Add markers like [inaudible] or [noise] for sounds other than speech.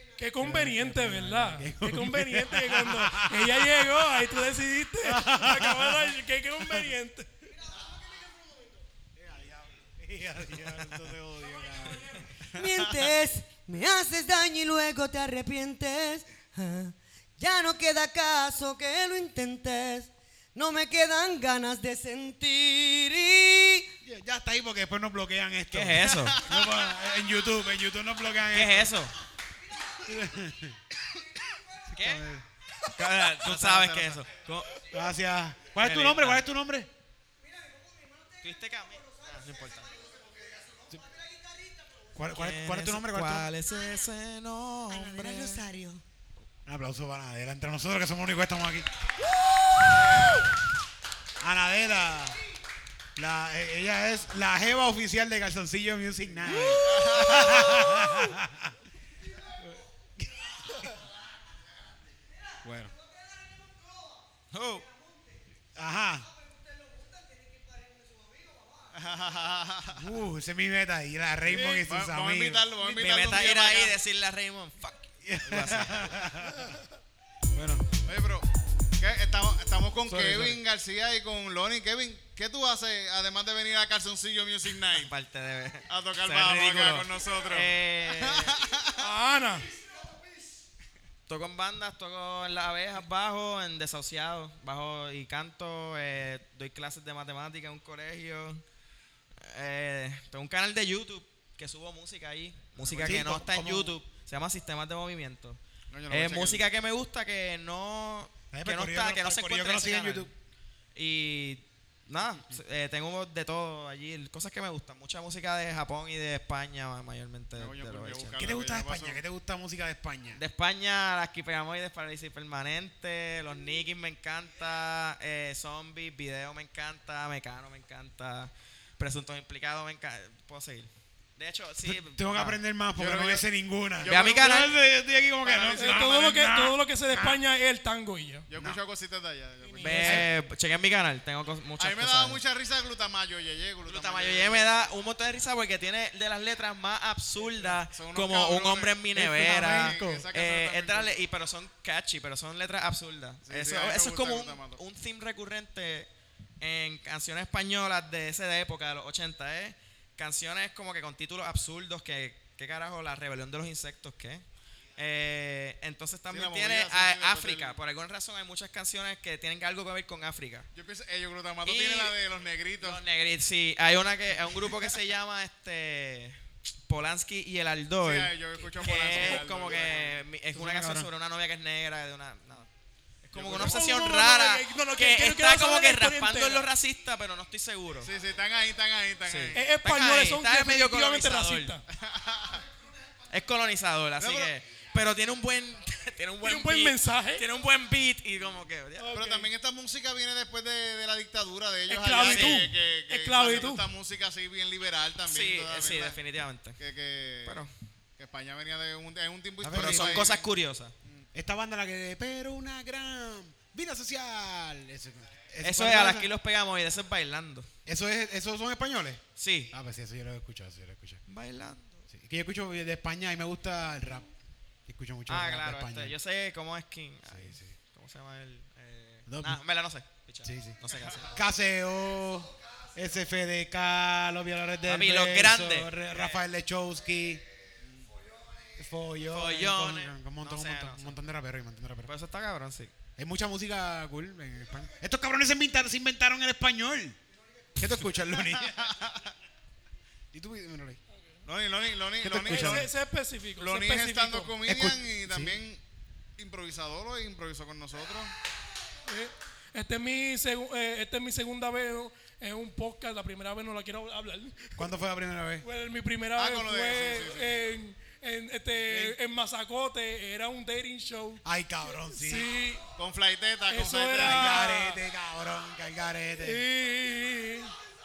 Qué conveniente, ¿verdad? qué Qué conveniente que cuando ella llegó, ahí tú decidiste acabar. la- Qué qué conveniente. Mientes, me haces daño y luego te arrepientes. Ah, Ya no queda caso que lo intentes. No me quedan ganas de sentir. y- Ya, ya está ahí porque después nos bloquean esto. ¿Qué es eso? No, pa- en YouTube, en YouTube nos bloquean esto. ¿Qué es eso? ¿Qué? Tú sabes que eso. ¿Cómo? Gracias. ¿Cuál es Qué tu nombre? linda. ¿Cuál es tu nombre? Tuviste que a mí. Ah, No importa. ¿Cuál, cuál- cuál es tu nombre? ¿Cuál es tu- es ese Anadela nombre? Rosario. Un aplauso para Anadela. Entre nosotros que somos los únicos que estamos aquí. Anadela. la- eh, ella es la jeva oficial de Calzoncillo Music Night. [laughs] bueno. Oh, Ajá. [laughs] Uh, esa es mi meta. Y la Raymond y sus Vamos a amigos. invitarlo, vamos a mi invitarlo. meta un día es ir para ahí y acá. decirle a Raymond, fuck. Algo así. Bueno, Oye, pero ¿qué? Estamos, estamos con Sorry, Kevin sorry. García y con Lonnie. Kevin, ¿qué tú haces además de venir a Calzoncillo Music Night? Parte de. A tocar Ser bajo acá ridículo. con nosotros. Eh, A Ana. toco en bandas, toco en las abejas, bajo, en desahuciados, bajo y canto. eh, doy clases de matemática en un colegio. Eh, tengo un canal de YouTube que subo música ahí. Música Sí, que no ¿cómo- está en cómo? YouTube. Se llama Sistemas de Movimiento. Coño, lo voy a Eh, chequear. música que me gusta que no, Ay, que pero no Corillo está, no- que no se Corillo que no encuentra en ese sigue en canal. YouTube. Y nada, se- eh, tengo de todo allí, cosas que me gustan. Mucha música de Japón y de España ma- mayormente. Me de- voy a de los poner a 80. buscar. ¿qué te gusta de Ya pasó. España? ¿Qué te gusta música de España? De España, las Kipeamoides, Parálisis Permanente, los Nikis me encanta, eh, Zombies, Video me encanta, Mecano me encanta, Presuntos Implicados me encanta. Puedo seguir. De hecho, sí. Tengo que ah, aprender más porque Yo no creo me que- sé ninguna. Ve a mi canal. Yo estoy aquí como que no. Parálisis. no, Eh, no, todo, no, lo que, no. todo lo que se de España es el tango y ya. Yo he escuchado cositas de allá. yo he escuchado. Ve, chequen mi canal, tengo cos- A muchas mí me cosas. daba mucha risa Glutamayo, Yeye. Glutamayo Yeye me da un montón de risa porque tiene de las letras más absurdas, Son unos como cabrones. un hombre en mi Es nevera. flamenco. Esa canción Eh, está estas muy le- y, pero son catchy, pero son letras absurdas. Sí, sí, eso a mí me eso es gusta como un, Glutamato. un theme recurrente en canciones españolas de esa época, de los 80, ¿eh? Canciones como que con títulos absurdos, que, ¿qué carajo? La rebelión de los insectos, ¿qué? Eh, entonces también la tiene movida así a- de África. hotel. Por alguna razón hay muchas canciones que tienen algo que ver con África. Yo pienso, ellos Glutamato Y- tiene la de los negritos. Los negritos, sí. Hay una que, hay un grupo que se llama este Polanski y el Ardor. Sí, yo escucho que Polanski y el es Ardor, como que mi- es una canción sobre una novia que es negra de una. no. Es como que una No, no, obsesión no, no, rara no, no, no, que, que- que- que está no como sabe que la historia raspando en entera. lo racista, pero no estoy seguro. Sí, sí, están ahí, están ahí, están Sí. ahí. Es españoles son Está ahí, está medio definitivamente colonizador. racistas. Es colonizador, así No, pero- que. Pero tiene un buen, [laughs] tiene un buen, un buen beat, mensaje. Tiene un buen beat y como que. Pero Ok. también esta música viene después de, de la dictadura de ellos. Esclavitud. allá, que- que- que Esclavitud. hicieron Esta música así bien liberal también. Sí, toda la sí, mierda. definitivamente. Que, que, Pero- que España venía de un, es un tiempo histórico. Ah, Pero son ahí. cosas curiosas. Esta banda la que. Pero una gran vida social. Eso, eso- Eso es a las que los pegamos y de eso es bailando. Eso es, esos son españoles. Sí. Ah, pues sí, eso yo lo he escuchado, eso yo lo he escuchado. Bailando. Sí, es que yo escucho de España y me gusta el rap. Yo escucho mucho Ah, rap claro. de España. este, yo sé cómo es King. Ay, sí. ¿Cómo se llama él? Eh, No, nah, pues- vela, no sé. picha. Sí, sí. No sé qué [laughs] hace. Caseo, SFDK, los violadores del Papi, los verso, grandes. Re- Rafael Lechowski, Follones, Follones. con- con un montón, No sé, un montón, no sé. un montón de raperos, y un montón de raperos. Pero eso está cabrón, sí. Hay mucha música cool en España. Estos cabrones se inventaron, se inventaron el español. ¿Qué tú escuchas, Loni? ¿Y tú, Manolo? Loni, Loni, Loni, ¿Qué te Loni, escuchas? Loni, Ese, ese es específico. ese Loni es es específico. estando comedian Escu- y también improvisador o improvisó con nosotros. Eh, Este es mi, segu- eh, este es mi segunda vez en un podcast. La primera vez no la quiero hablar. [laughs] ¿Cuándo fue la primera vez? Bueno, mi primera Ah, vez con lo fue de- sí, sí, sí. En, en, este, en Mazacote. Era un dating show. Ay, cabrón, Ah, sí. Sí. Con Flaiteta, con Eso Ah. Flaiteta. era- Calgarete, cabrón, calgarete. Y-